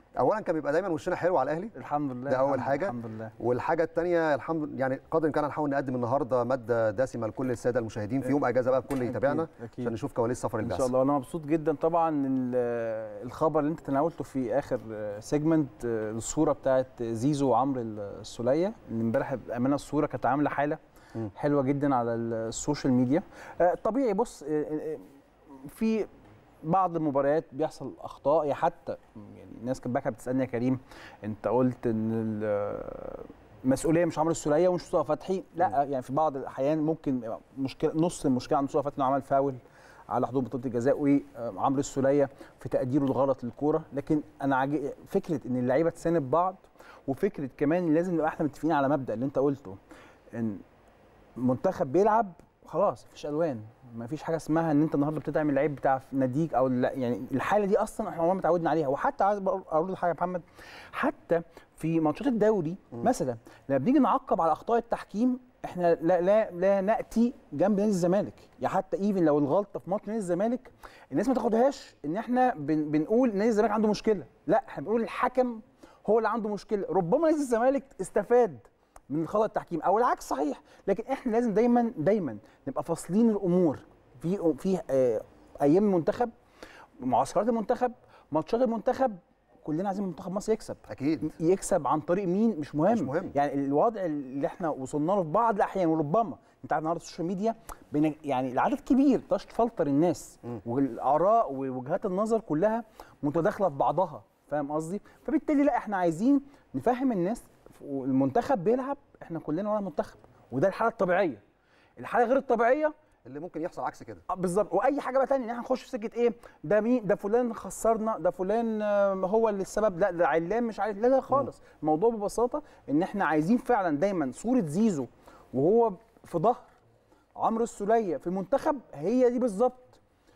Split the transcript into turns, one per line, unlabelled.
اولا كان بيبقى دايما وشنا حلو على الأهلي.
الحمد لله
ده
أول
حاجة.
الحمد لله.
والحاجة الثانية الحمد يعني قدر الإمكان هنحاول نقدم النهارده مادة دسمة لكل السادة المشاهدين في يوم أجازة بقى الكل يتابعنا. عشان نشوف كواليس سفر
إن
البعثه
شاء الله. أنا مبسوط جدا طبعا ال- الخبر اللي أنت تناولته في آخر سيجمنت الصورة بتاعت زيزو وعمرو السولية. إن امبارح بامانه الصورة كانت عاملة
حالة.
حلوة جدا على السوشيال ميديا آه، طبيعي بص آه، آه، في بعض المباريات بيحصل أخطاء. يا حتى يعني الناس كانت كانت بتسألني يا كريم أنت قلت إن ال- المسؤوليه مش عمرو السولية ومش مصطفى فتحي. لأ يعني في بعض الأحيان ممكن مشكلة نص المشكلة عند مصطفى فتحي إنه عمل فاول على حدود بطولة الجزاء وعمرو السولية في تقديره الغلط للكوره لكن أنا فكرة إن اللعيبة تساند بعض وفكرة كمان لازم نبقى إحنا متفقين على مبدأ اللي أنت قلته إن منتخب بيلعب خلاص مفيش ألوان. مفيش حاجة اسمها إن أنت النهارده بتدعم اللعيب بتاع ناديك أو لأ. يعني الحالة دي أصلا إحنا عمرنا ما اتعودنا عليها. وحتى عايز أقول حاجة يا محمد. حتى في ماتشات الدوري مثلا لما بنيجي نعقب على أخطاء التحكيم إحنا لا لا لا نأتي جنب نادي الزمالك. يا حتى ايفن لو الغلطة في ماتش نادي الزمالك الناس ما تاخدهاش إن إحنا بن بنقول نادي الزمالك عنده مشكلة. لأ إحنا بنقول الحكم هو اللي عنده مشكلة. ربما نادي الزمالك استفاد من خطا التحكيم. أو العكس صحيح. لكن إحنا لازم دايما دايما نبقى فاصلين الأمور. في في آه، أيام المنتخب معسكرات المنتخب ماتشات المنتخب كلنا عايزين منتخب مصر يكسب.
أكيد.
يكسب عن طريق مين؟ مش مهم.
مش مهم.
يعني الوضع اللي إحنا وصلنا له في بعض الأحيان وربما أنت عارف النهارده السوشيال ميديا بين يعني العدد كبير. تقدرش تفلتر الناس. والآراء ووجهات النظر كلها متداخلة في بعضها. فاهم قصدي؟ فبالتالي لا إحنا عايزين نفهم الناس المنتخب بيلعب إحنا كلنا ورا المنتخب وده الحالة الطبيعية. الحالة غير الطبيعية
اللي ممكن يحصل عكس كده.
آه، بالظبط. وأي حاجة بقى تانية إن إحنا نخش في سكة إيه؟ ده مين؟ ده فلان خسرنا ده فلان آه، هو اللي السبب. لا ده علان مش عارف. لا لا خالص. الموضوع ببساطة إن إحنا عايزين فعلا دايما صورة زيزو وهو في ظهر عمرو السولية في المنتخب هي دي بالظبط.